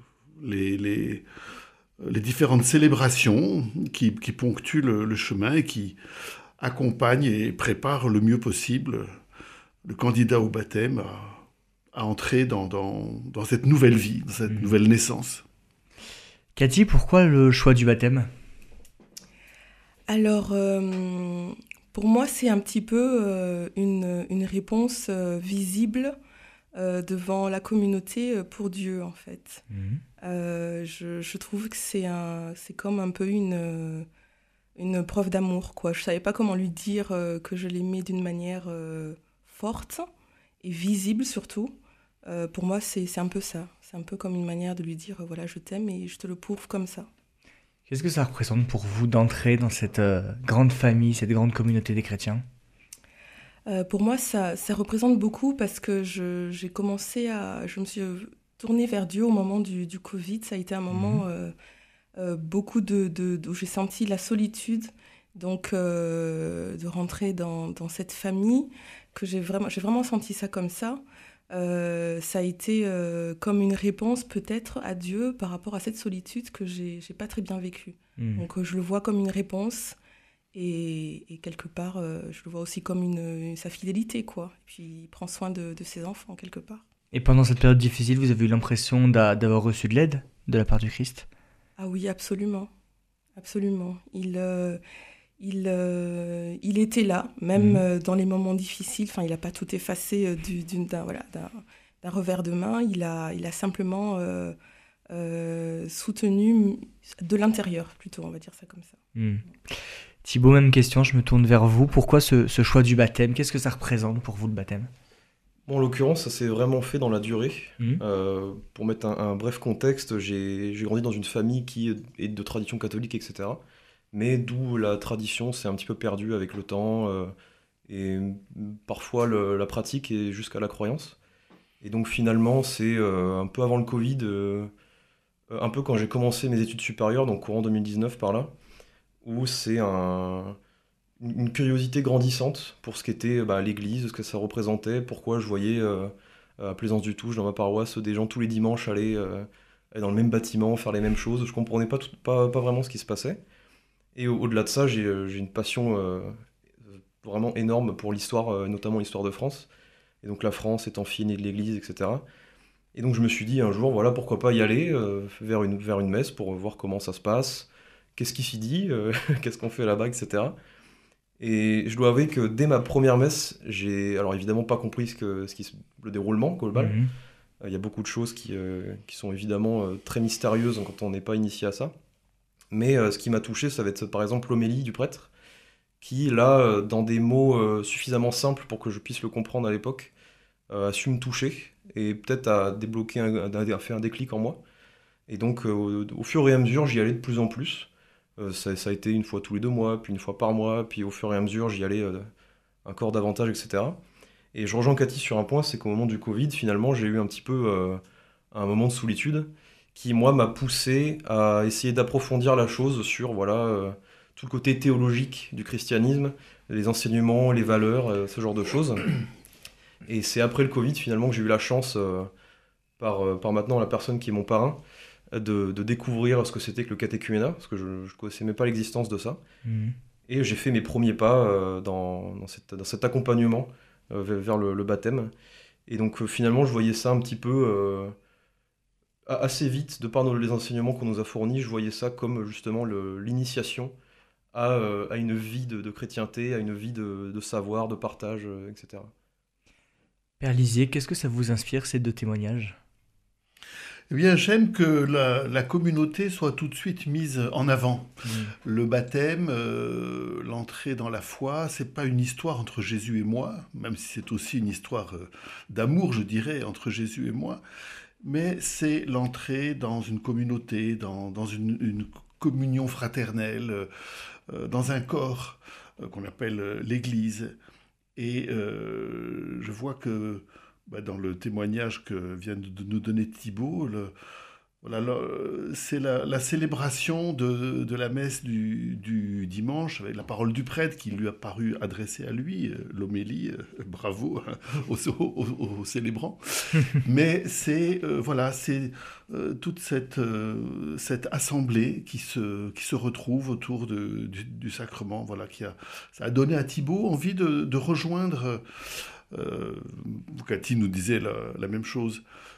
les, les- les différentes célébrations qui, qui ponctuent le, chemin et qui accompagnent et préparent le mieux possible le candidat au baptême à, à entrer dans, dans, dans cette nouvelle vie, dans cette Mhm. nouvelle naissance. Cathy, pourquoi le choix du baptême? Alors, euh, pour moi, c'est un petit peu euh, une, une réponse euh, visible devant la communauté pour Dieu, en fait. Euh, je, je trouve que c'est un, c'est comme un peu une, une preuve d'amour, quoi. Je savais pas comment lui dire que je l'aimais d'une manière forte et visible surtout. Euh, pour moi, c'est un peu ça. C'est un peu comme une manière de lui dire, voilà, je t'aime et je te le prouve comme ça. Qu'est-ce que ça représente pour vous d'entrer dans cette euh, grande famille, cette grande communauté des chrétiens? Euh, pour moi, ça, ça représente beaucoup parce que j'ai commencé à. Je me suis tournée vers Dieu au moment du, du Covid. Ça a été un moment euh, euh, beaucoup de, de- où j'ai senti la solitude Donc, de rentrer dans, dans, cette famille, que j'ai vraiment, j'ai vraiment senti ça comme ça. Ça a été comme une réponse peut-être à Dieu par rapport à cette solitude que j'ai, pas très bien vécue. Mmh. Donc, je le vois comme une réponse. Et, quelque part, je le vois aussi comme une, sa fidélité, quoi. Et puis, il prend soin de, de ses enfants, quelque part. Et pendant cette période difficile, vous avez eu l'impression d'avoir reçu de l'aide de la part du Christ? Ah oui, absolument. Absolument. Il, euh, il, euh, il était là, même mhm. euh, dans les moments difficiles. Enfin, il n'a pas tout effacé d'un voilà, revers de main. Il a, il a simplement soutenu de l'intérieur, plutôt, on va dire ça comme ça. Hmm. Thibaut, même question, je me tourne vers vous. Pourquoi ce, ce choix du baptême? Qu'est-ce que ça représente pour vous le baptême? Bon, en l'occurrence, ça s'est vraiment fait dans la durée. Euh, pour mettre un, bref contexte, j'ai grandi dans une famille qui est de tradition catholique, etc. Mais d'où la tradition s'est un petit peu perdue avec le temps, euh, et parfois la pratique et jusqu'à la croyance. Et donc finalement, c'est euh, un peu avant le Covid, un peu quand j'ai commencé mes études supérieures, donc courant 2019 par là, où c'est un une curiosité grandissante pour ce qu'était bah, l'église, ce que ça représentait, pourquoi je voyais euh, à Plaisance du Touche, dans ma paroisse, des gens tous les dimanches aller, euh, dans le même bâtiment, faire les mêmes choses. Je comprenais pas, pas, pas vraiment ce qui se passait. Et au-delà de ça, j'ai euh, une passion vraiment énorme pour l'histoire, notamment l'histoire de France. Et donc la France étant fille née de l'église, etc. Et donc je me suis dit un jour, voilà, pourquoi pas y aller vers, une, vers une messe pour voir comment ça se passe, qu'est-ce qui s'y dit, qu'est-ce qu'on fait là-bas, etc. Et je dois avouer que dès ma première messe, j'ai alors évidemment pas compris ce que, ce qui, le déroulement global. Mhm. Euh, il y a beaucoup de choses qui, euh, qui sont évidemment euh, très mystérieuses quand on n'est pas initié à ça. Mais ce qui m'a touché, ça va être par exemple l'homélie du prêtre, qui là, dans des mots suffisamment simples pour que je puisse le comprendre à l'époque, a su me toucher et peut-être a fait un déclic en moi. Et donc au fur et à mesure, j'y allais de plus en plus. Euh, ça, a été une fois tous les deux mois, puis une fois par mois, puis au fur et à mesure, j'y allais euh, encore davantage, etc. Et je rejoins Cathy sur un point, c'est qu'au moment du Covid, finalement, j'ai eu un petit peu euh, un moment de solitude qui, moi, m'a poussé à essayer d'approfondir la chose sur voilà, tout le côté théologique du christianisme, les enseignements, les valeurs, ce genre de choses. Et c'est après le Covid, finalement, que j'ai eu la chance, par, par maintenant la personne qui est mon parrain, de, découvrir ce que c'était que le catéchuménat, parce que je ne connaissais même pas l'existence de ça. Mhm. Et j'ai fait mes premiers pas euh, dans, dans, cet accompagnement euh, vers le, baptême. Et donc euh, finalement, je voyais ça un petit peu assez vite, de par les enseignements qu'on nous a fournis, je voyais ça comme justement l'initiation à, à, une vie de, chrétienté, à une vie de, de savoir, de partage, etc. Père Lisier, qu'est-ce que ça vous inspire ces deux témoignages? Eh bien, j'aime que la, communauté soit tout de suite mise en avant. Mm. Le baptême, euh, l'entrée dans la foi, c'est pas une histoire entre Jésus et moi, même si c'est aussi une histoire euh, d'amour, je dirais, entre Jésus et moi, mais c'est l'entrée dans une communauté, dans, une, communion fraternelle, euh, dans un corps qu'on appelle l'Église. Et je vois que bah, dans le témoignage que vient de nous donner Thibault, voilà, c'est la, célébration de, de, la messe du, du, dimanche avec la parole du prêtre qui lui a paru adressée à lui, euh, l'homélie, euh, bravo hein, aux, célébrants. Mais c'est euh, voilà, c'est toute cette, cette assemblée qui se, qui se retrouve autour de, du, sacrement, voilà, qui a, ça a donné à Thibault envie de, de rejoindre euh, Cathy nous disait la, même chose.